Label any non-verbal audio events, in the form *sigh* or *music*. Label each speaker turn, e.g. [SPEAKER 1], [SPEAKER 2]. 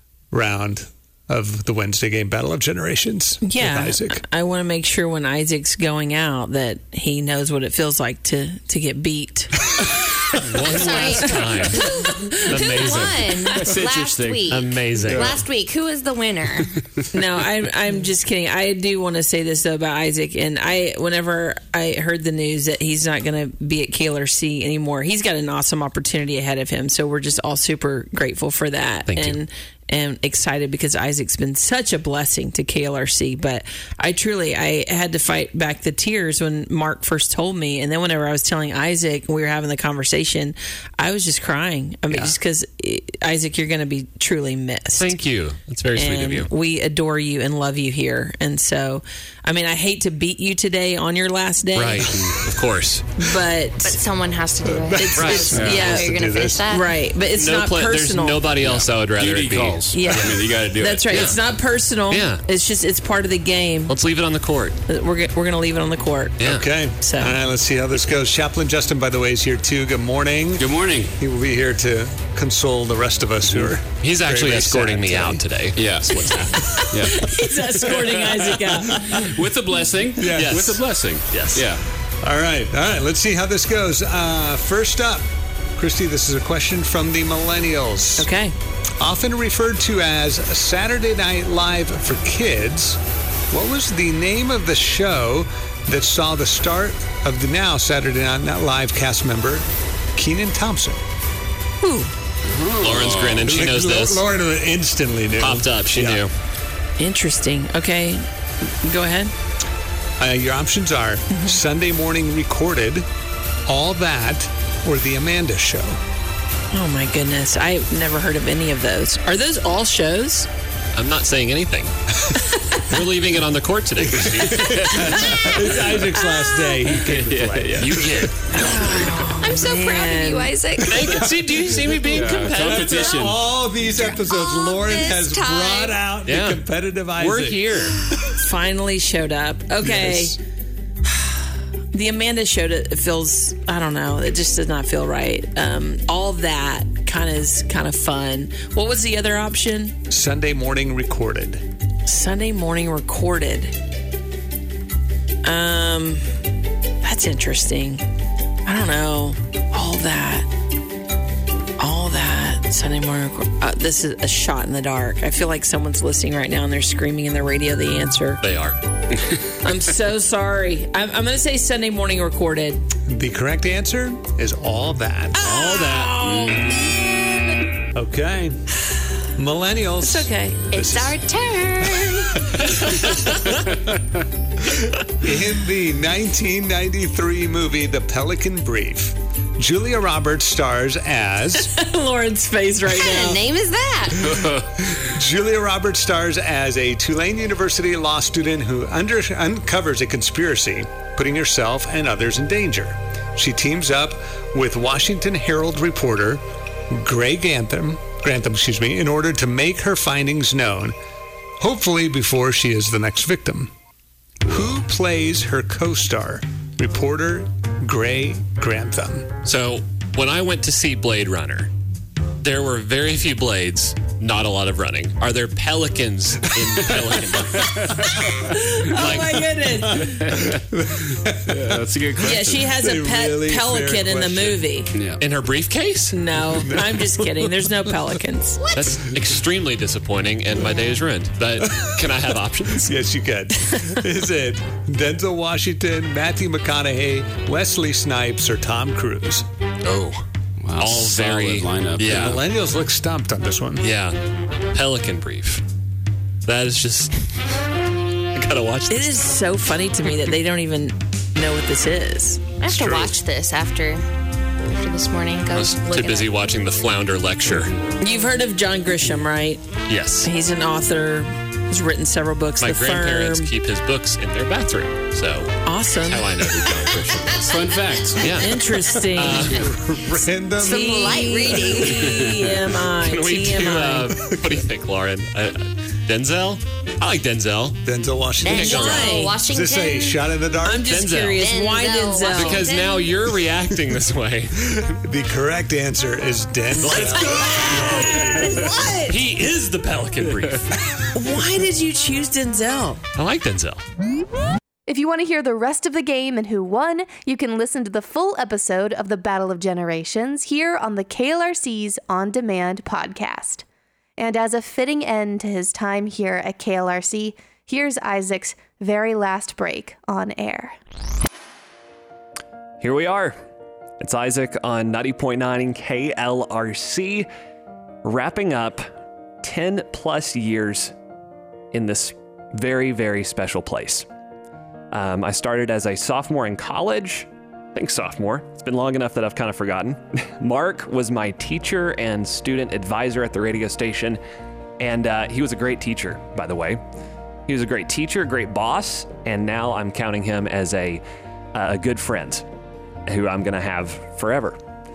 [SPEAKER 1] round of the Wednesday game Battle of Generations
[SPEAKER 2] yeah,
[SPEAKER 1] Isaac.
[SPEAKER 2] I want to make sure when Isaac's going out that he knows what it feels like to to get beat. *laughs*
[SPEAKER 3] One last time. Amazing.
[SPEAKER 2] Won last
[SPEAKER 4] interesting.
[SPEAKER 2] week.
[SPEAKER 3] Amazing.
[SPEAKER 2] Last week, who was the winner? *laughs*
[SPEAKER 5] no, I'm I'm just kidding. I do want to say this though about Isaac, and I whenever I heard the news that he's not going to be at KLRC anymore, he's got an awesome opportunity ahead of him. So we're just all super grateful for that,
[SPEAKER 3] Thank you.
[SPEAKER 5] And and excited because Isaac's been such a blessing to KLRC. But I truly I had to fight back the tears when Mark first told me, and then whenever I was telling Isaac, we were having the conversation, I was just crying. I mean, just because eh, Isaac, you're going to be truly missed
[SPEAKER 3] Thank you. That's very sweet of you.
[SPEAKER 5] we adore you and love you here. And so, I mean, I hate to beat you today on your last day,
[SPEAKER 3] Right. Of course.
[SPEAKER 5] But,
[SPEAKER 2] But someone has to do it.
[SPEAKER 5] it's,
[SPEAKER 3] Right.
[SPEAKER 5] it's-
[SPEAKER 2] yeah,
[SPEAKER 5] yeah,
[SPEAKER 2] you're going to
[SPEAKER 1] do
[SPEAKER 2] face that.
[SPEAKER 5] right. But it's
[SPEAKER 3] No
[SPEAKER 5] not
[SPEAKER 3] pla- there's nobody else I would rather
[SPEAKER 4] Duty
[SPEAKER 3] it be.
[SPEAKER 4] calls.
[SPEAKER 5] Yeah.
[SPEAKER 4] I mean, you got to do it.
[SPEAKER 5] That's
[SPEAKER 4] it.
[SPEAKER 5] right.
[SPEAKER 3] Yeah.
[SPEAKER 5] It's not personal.
[SPEAKER 3] Yeah.
[SPEAKER 5] It's just it's part of the game.
[SPEAKER 3] Let's leave it on the court.
[SPEAKER 5] Uh, we're g- we're gonna leave it on the court.
[SPEAKER 3] Yeah.
[SPEAKER 1] Okay.
[SPEAKER 5] So-
[SPEAKER 1] All right, let's see how this goes. Chaplain Justin, by the way, is here too. Good morning.
[SPEAKER 4] Good morning.
[SPEAKER 1] He will be here to console the rest of us who are.
[SPEAKER 3] He's actually
[SPEAKER 1] very
[SPEAKER 3] escorting me
[SPEAKER 1] today.
[SPEAKER 3] out today. *laughs*
[SPEAKER 4] Yeah.
[SPEAKER 3] That's what's happening.
[SPEAKER 4] Yeah.
[SPEAKER 5] He's escorting Isaac out.
[SPEAKER 4] With a blessing. *laughs*
[SPEAKER 1] Yes.
[SPEAKER 4] With a blessing.
[SPEAKER 3] Yes.
[SPEAKER 4] Yeah.
[SPEAKER 1] All right, all right. Let's see how this goes. Uh, first up, Christy, this is a question from the millennials.
[SPEAKER 5] Okay.
[SPEAKER 1] Often referred to as Saturday Night Live for kids, what was the name of the show that saw the start of the now Saturday Night Live cast member, Kenan Thompson?
[SPEAKER 5] Ooh,
[SPEAKER 3] Lauren's grinning. She knows this.
[SPEAKER 1] Lauren instantly knew.
[SPEAKER 3] Popped up. She
[SPEAKER 1] Yeah.
[SPEAKER 3] knew.
[SPEAKER 5] interesting. Okay, go ahead.
[SPEAKER 1] Uh, your options are
[SPEAKER 5] Mm-hmm.
[SPEAKER 1] Sunday morning recorded, all that, or the Amanda Show.
[SPEAKER 5] Oh my goodness, I've never heard of any of those. Are those all shows?
[SPEAKER 3] I'm not saying anything. *laughs* We're leaving it on the court today, *laughs*
[SPEAKER 1] It's Isaac's last day. He came to play.
[SPEAKER 3] You get. *sighs*
[SPEAKER 2] I'm so proud of you, Isaac.
[SPEAKER 3] See, do you see me being competitive?
[SPEAKER 4] Competition.
[SPEAKER 1] All these episodes,
[SPEAKER 2] all
[SPEAKER 1] Lauren has
[SPEAKER 2] time.
[SPEAKER 1] brought out
[SPEAKER 3] Yeah.
[SPEAKER 1] the competitive Isaac.
[SPEAKER 3] We're here. *laughs*
[SPEAKER 5] Finally showed up. Okay.
[SPEAKER 1] Yes. *sighs*
[SPEAKER 5] the Amanda showed it feels I don't know it just does not feel right. Um, all that kind of is kind of fun. What was the other option?
[SPEAKER 1] Sunday morning recorded.
[SPEAKER 5] Sunday morning recorded. Um, that's interesting. I don't know. All that Sunday morning. Uh, this is a shot in the dark. I feel like someone's listening right now and they're screaming in the radio the answer.
[SPEAKER 3] They are. *laughs*
[SPEAKER 5] I'm so sorry. I'm, I'm going to say Sunday morning recorded.
[SPEAKER 1] The correct answer is all that.
[SPEAKER 4] All that.
[SPEAKER 1] Okay. Millennials.
[SPEAKER 5] It's okay.
[SPEAKER 2] It's our turn. *laughs*
[SPEAKER 1] In the 1993 movie The Pelican Brief, Julia Roberts stars as *laughs*
[SPEAKER 5] Lauren's face right
[SPEAKER 2] what
[SPEAKER 5] now.
[SPEAKER 2] of name is that? *laughs*
[SPEAKER 1] Julia Roberts stars as a Tulane University law student who under, uncovers a conspiracy, putting herself and others in danger. She teams up with Washington Herald reporter Greg Grantham, Grantham, excuse me, in order to make her findings known, hopefully before she is the next victim. Who plays her co-star, reporter Gray Grantham?
[SPEAKER 3] So when I went to see Blade Runner, there were very few blades, not a lot of running. Are there pelicans in Pelican? *laughs*
[SPEAKER 5] Oh my goodness.
[SPEAKER 4] That's a good question.
[SPEAKER 5] Yeah, she has a
[SPEAKER 1] That's a
[SPEAKER 5] pet
[SPEAKER 1] really
[SPEAKER 5] pelican in the movie.
[SPEAKER 4] Yeah.
[SPEAKER 3] in her briefcase?
[SPEAKER 5] No, I'm just kidding. There's no pelicans. What?
[SPEAKER 3] That's extremely disappointing, and my day is ruined. But can I have options? *laughs*
[SPEAKER 1] Yes, you can. Is it Denzel Washington, Matthew McConaughey, Wesley Snipes, or Tom Cruise?
[SPEAKER 3] Oh,
[SPEAKER 4] Wow,
[SPEAKER 3] all
[SPEAKER 4] solid
[SPEAKER 3] very
[SPEAKER 4] lineup.
[SPEAKER 3] Yeah,
[SPEAKER 1] Millennials look stumped on this one.
[SPEAKER 3] yeah. Pelican brief. That is just. *laughs* I gotta watch
[SPEAKER 5] It
[SPEAKER 3] this.
[SPEAKER 5] is so funny to me that they don't even know what this is.
[SPEAKER 2] I have to
[SPEAKER 1] true.
[SPEAKER 2] watch this after after this morning. Go
[SPEAKER 3] I was
[SPEAKER 2] look
[SPEAKER 3] too
[SPEAKER 2] it
[SPEAKER 3] busy
[SPEAKER 2] up.
[SPEAKER 3] watching the Flounder lecture.
[SPEAKER 5] You've heard of John Grisham, right?
[SPEAKER 3] Yes.
[SPEAKER 5] He's an author. He's written several books.
[SPEAKER 3] My
[SPEAKER 5] the
[SPEAKER 3] grandparents
[SPEAKER 5] Firm.
[SPEAKER 3] keep his books in their bathroom. So
[SPEAKER 5] Awesome.
[SPEAKER 3] how I know who John Grisham is.
[SPEAKER 4] Fun fact.
[SPEAKER 3] Yeah.
[SPEAKER 5] Interesting.
[SPEAKER 1] Random.
[SPEAKER 2] Some light reading.
[SPEAKER 5] TMI.
[SPEAKER 3] Can we do, uh, what do you think, Lauren? Uh, Denzel? I like Denzel.
[SPEAKER 1] Denzel Washington.
[SPEAKER 2] Denzel
[SPEAKER 5] Why?
[SPEAKER 1] Is
[SPEAKER 2] Washington.
[SPEAKER 1] this a shot in the dark?
[SPEAKER 5] I'm just
[SPEAKER 3] Denzel.
[SPEAKER 5] curious. Why
[SPEAKER 2] Denzel
[SPEAKER 5] Denzel?
[SPEAKER 2] Washington.
[SPEAKER 3] Because now you're reacting this way. *laughs*
[SPEAKER 1] the correct answer is Denzel.
[SPEAKER 5] what?
[SPEAKER 3] He is the Pelican Brief. *laughs*
[SPEAKER 5] Why did you choose Denzel?
[SPEAKER 3] I like Denzel.
[SPEAKER 6] If you want to hear the rest of the game and who won, you can listen to the full episode of the Battle of Generations here on the KLRC's On Demand podcast. And as a fitting end to his time here at KLRC, here's Isaac's very last break on air.
[SPEAKER 7] Here we are. It's Isaac on 90.9 KLRC, wrapping up 10 plus years in this very, very special place. Um, I started as a sophomore in college. I think sophomore. It's been long enough that I've kind of forgotten. *laughs* Mark was my teacher and student advisor at the radio station, and uh, he was a great teacher, by the way. He was a great teacher, great boss, and now I'm counting him as a, uh, a good friend who I'm going to have forever.